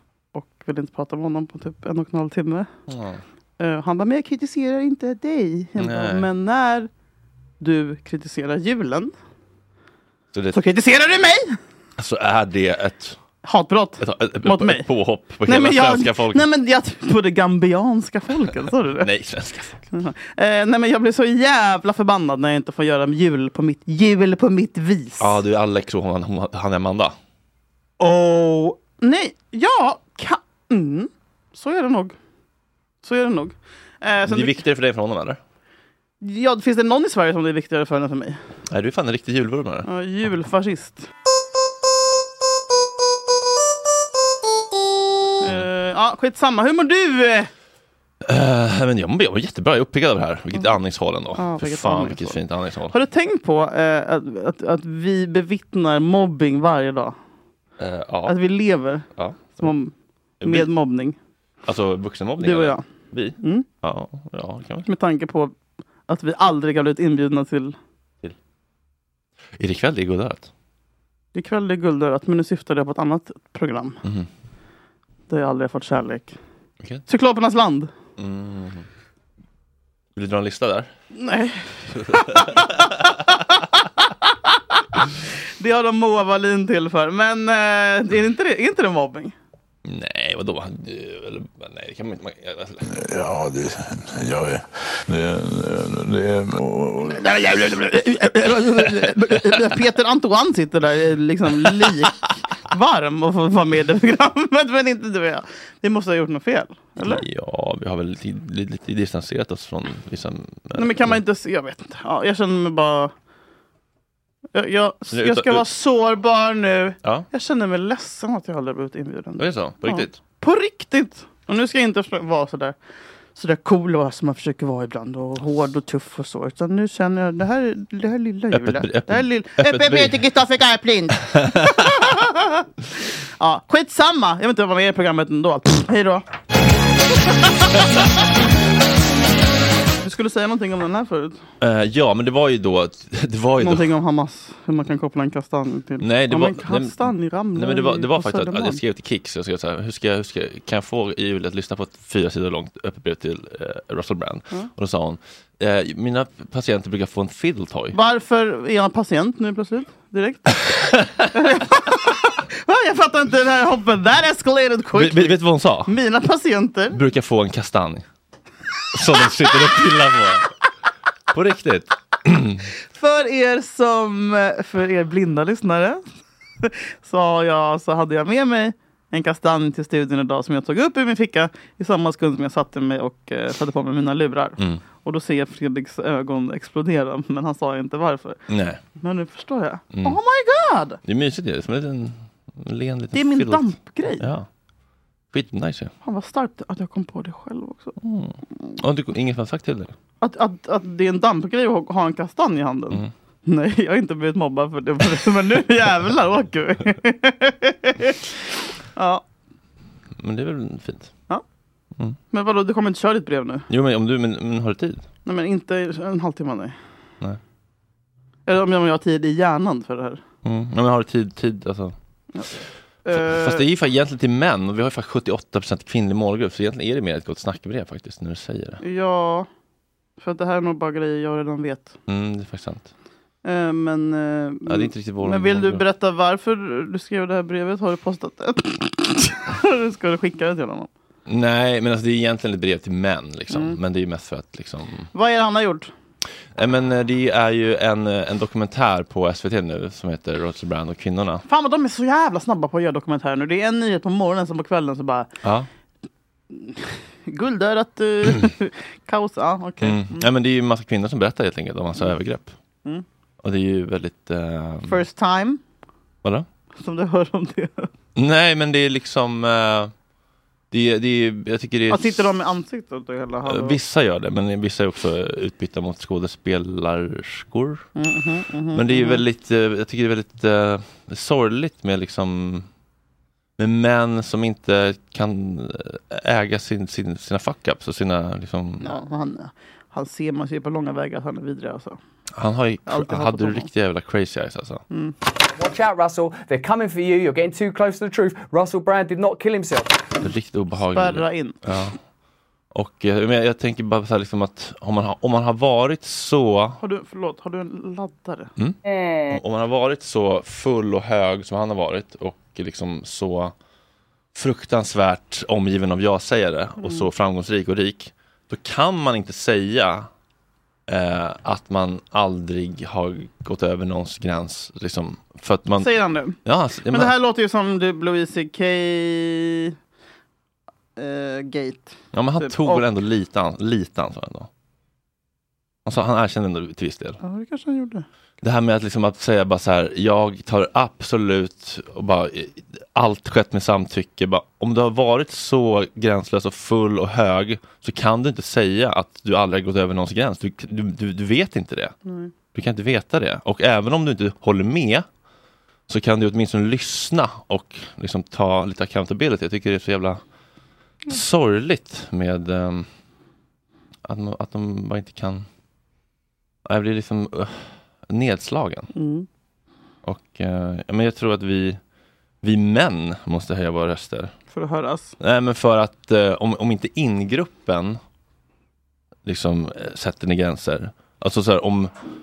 Och ville inte prata med honom på typ en och en halv timme. Eh, Han bara, men jag kritiserar inte dig. Jag bara, Nej. men när du kritiserar julen Så, det, så kritiserar du mig! så är det ett, Hatbrott. ett, ett, ett, Mot mig. ett påhopp på Nej hela men, jag, svenska folket. nej men jag på det gambianska folket, sa du det? Nej, svenska folket. Eh, nej men jag blir så jävla förbannad när jag inte får göra jul på mitt, jul på mitt vis. Ja, du är Alex och hon, hon, han är Amanda. Oh. Nej, ja, kan, mm, så är det nog. Så är det nog. Eh, Men sen, det är viktigare för dig än för honom, eller? ja, finns det någon i Sverige som det är viktigare för än för mig? Nej, du är fan en riktig julvurmare. Ja, julfascist. Eh, ja, skitsamma. Hur mår du? eh? Nej, Eh, men jag mår jag mår jättebra, jag är uppiggad av det här. Vilket andningshål ändå. Ja, Fy vilket fan, andningshål. vilket fint andningshål. Har du tänkt på eh, att, att, att vi bevittnar mobbing varje dag? Eh, Att ja, vi lever ja. som om, med mobbning? Alltså vuxenmobbning? Du och eller? jag. Vi? Mm. Ja, ja, det kan vi. Med tanke på att vi aldrig har blivit inbjudna till... Är det kväll det är godörat? Ikväll är guldörat, men nu syftar jag på ett annat program. Mhm. Där jag aldrig har fått kärlek. Okej. Cyklopernas land. Vill du dra en lista där? Nej. det har de Moa Wallin till för. Men eh, är, inte det, är inte det mobbing? Nej, vadå? Han- eh, eller- Nej, det kan man inte. man- eh, Mm. eller- Ja, det... Ja, det... det, det Peter Antoine sitter där eh, liksom lik varm och får vara med i programmet. Men inte du och jag. Vi måste ha gjort något fel. Eller? Ja, vi har väl lite, lite, lite distanserat oss från liksom... Nej, men kan man inte... se- Jag vet inte. Ja, jag känner mig bara... Jag, jag, Nu, jag ska utan- vara sårbar nu. Ja, Jag känner mig ledsen att jag aldrig blivit inbjuden. det är så. På Ja. riktigt. På riktigt! Och nu ska jag inte försöka vara sådär sådär cool och som man försöker vara ibland och hård och tuff och så. Utan nu känner jag det här, det här lilla Öppet hjulet. br- öppet- det här lilla... öppet Öppet brev brev. till Kristoffer Garplind! ja, skitsamma! Jag vill inte vara med i programmet ändå. Hej då! skulle säga någonting om den här förut. Eh, ja, men det var ju då... Det var ju då Någonting om Hamas, hur man kan koppla en kastanj till. Nej, det ja, var- men kastanj ramlar Nej, men det var, det var på faktiskt att, att Södermalm. jag skrev till Kicks, jag skrev så här, hur ska, jag- hur ska, jag- kan jag få Julia att lyssna på ett fyra sidor långt öppet brev till eh, Russell Brand? Och då sa hon, eh, mina patienter brukar få en fiddletoy. Varför är jag patient nu plötsligt? Direkt? Va, jag fattar inte den här hoppen. That escalated Vet, quick. vet vet du vad hon sa? Mina patienter. Brukar få en kastanj. Som de sitter och pillar på. På riktigt. För er som, för er blinda lyssnare så, har jag, så hade jag med mig en kastanj till studion idag som jag tog upp ur min ficka i samma sekund som jag satte mig och eh, satte på mig mina lurar. Mm. Och då ser jag Fredriks ögon explodera men han sa ju inte varför. Nej, Men nu förstår jag. Mm. Oh my god! det är mysigt ju. Det är som en liten len liten Det är min fiddle- dampgrej. Ja. Skitnice ju. Fan vad starkt att jag kom på det själv också. Ja, du- Ingen som har sagt till dig? Att, att, att det är en dampgrej att ha en kastanj i handen. Mm. Nej, jag har inte blivit mobbad för det. Men nu jävlar åker vi. ja. Men det är väl fint. Men vadå, du kommer inte köra ditt brev nu? Jo, men, om du, men, men har du tid? Nej men inte en halvtimme nej. Nej. Eller om jag, om jag har tid i hjärnan för det här. Mm. Ja, men har du tid? tid alltså. Eh, Fast det är ju fa- egentligen till män och vi har ju faktiskt 78% kvinnlig målgrupp så egentligen är det mer ett gott snackbrev faktiskt när du säger det. Eh, Ja, för att det här är nog bara grejer jag redan vet. Mm, det är faktiskt sant. Eh, men, eh, Ja, det är inte riktigt vår men vill du målgrupp. berätta varför du skrev det här brevet? Har du postat det? Eller Ska du skicka det till honom? Nej, men alltså, det är egentligen ett brev till män liksom. Mm. Men det är ju mest för att liksom... Vad är det han har gjort? Nej, men eh, det är ju en, eh, en dokumentär på SVT nu som heter Roger Brand och kvinnorna. Fan vad de är så jävla snabba på att göra dokumentärer nu. Det är en nyhet på morgonen som på kvällen så bara Ja. guldörat, uh, kaos, ja okej. Mm. Nej, men det är ju en massa kvinnor som berättar helt enkelt om massa Mm. övergrepp. Och det är ju väldigt... Eh... First time, Vadå? som du hör om det. Nej, men det är liksom... Eh... Det, är- det är, jag tycker det är... Att sitter de med ansiktet och hela Eh, hallå? Vissa gör det, men vissa är också utbytta mot skådespelerskor. men det är ju väldigt, eh, jag tycker det är väldigt eh, sorgligt med liksom med män som inte kan eh, äga sin, sin, sina fuck-ups och sina liksom, Ja, han, han ser, man ser på långa vägar att han är vidrig alltså. Mm. Han har ju, Alltid han hatat hade ju honom. riktiga jävla crazy eyes alltså. Watch out, Russell. They're coming for you. You're getting too close to the truth. Russell Brand did not kill himself. Riktigt obehaglig. Spärra in. Ja. Och eh, men jag tänker bara så här liksom att om man, har, om man har varit så Har du, förlåt, har du en laddare? Mm. Eh. Om man har varit så full och hög som han har varit och liksom så fruktansvärt omgiven av jag säger det och Mm. så framgångsrik och rik då kan man inte säga eh, att man aldrig har gått över någons gräns liksom för att man... Säger han nu. Ja, alltså, jag Men det menar- här låter ju som du Louis CK eh, Gate. ja, men han typ, tog väl och- ändå lite, an- lite ansvar ändå. Alltså, han erkände ändå till viss del. Ja, det kanske han gjorde. Det här med att, liksom att säga bara så här, jag tar absolut och bara, eh, allt skett med samtycke. Bara, om du har varit så gränslös och full och hög så kan du inte säga att du aldrig har gått över någons gräns. Du, du, du, du vet inte det. Du kan inte veta det. Och även om du inte håller med så kan du åtminstone lyssna och liksom ta lite accountability. Jag tycker det är så jävla sorgligt med ehm, att, man- att de bara inte kan... Jag blir liksom ugh, nedslagen. Mm. Och, eh, ja, men jag tror att vi, vi män måste höja våra röster. För att höras. Nej, men för att eh, om, om inte ingruppen liksom eh, sätter ner gränser. Alltså så här, om,